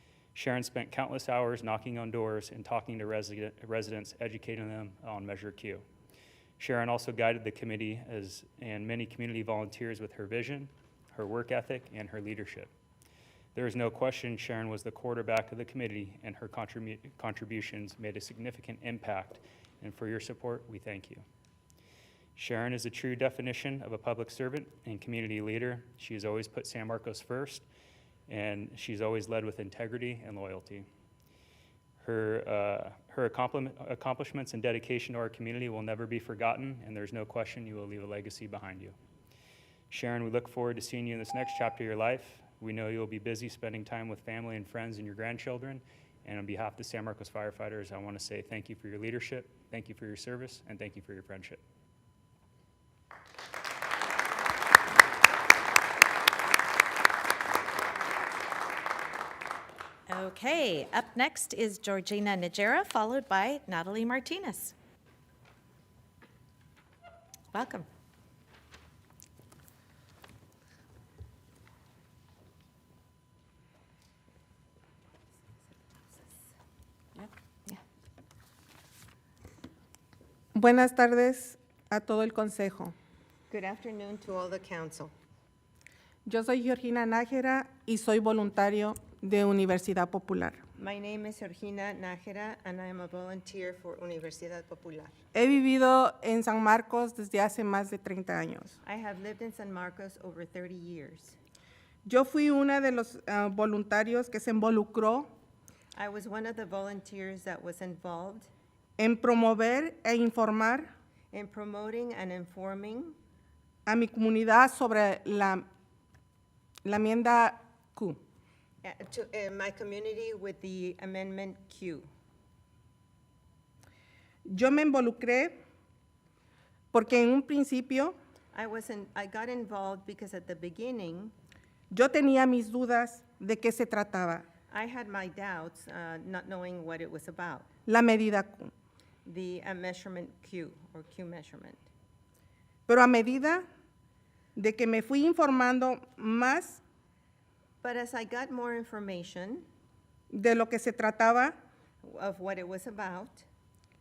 Sharon spent countless hours knocking on doors and talking to resident, residents, educating them on Measure Q. Sharon also guided the committee as, and many community volunteers with her vision, her work ethic, and her leadership. There is no question Sharon was the quarterback of the committee, and her contribu- contributions made a significant impact. And for your support, we thank you. Sharon is a true definition of a public servant and community leader. She has always put San Marcos first, and she's always led with integrity and loyalty. Her, uh, her accomplishment- accomplishments and dedication to our community will never be forgotten, and there's no question you will leave a legacy behind you. Sharon, we look forward to seeing you in this next chapter of your life. We know you'll be busy spending time with family and friends and your grandchildren. And on behalf of the San Marcos firefighters, I want to say thank you for your leadership, thank you for your service, and thank you for your friendship. Okay, up next is Georgina Najera, followed by Natalie Martinez. Welcome. Buenas tardes a todo el Consejo. Good afternoon to all the council. Yo soy Georgina Nájera y soy voluntario de Universidad Popular. My name is Georgina Nájera, and I am a volunteer for Universidad Popular. He vivido en San Marcos desde hace más de 30 años. I have lived in San Marcos over 30 years. Yo fui una de los ah, voluntarios que se involucró I was one of the volunteers that was involved en promover e informar in promoting and informing a mi comunidad sobre la, la enmienda Q. uh, to uh, my community with the Amendment Q. Yo me involucré porque en un principio I was in, I got involved because at the beginning, yo tenía mis dudas de qué se trataba I had my doubts, uh, not knowing what it was about, la medida Q. the uh, measurement Q or Q measurement. Pero a medida de que me fui informando más But as I got more information de lo que se trataba of what it was about,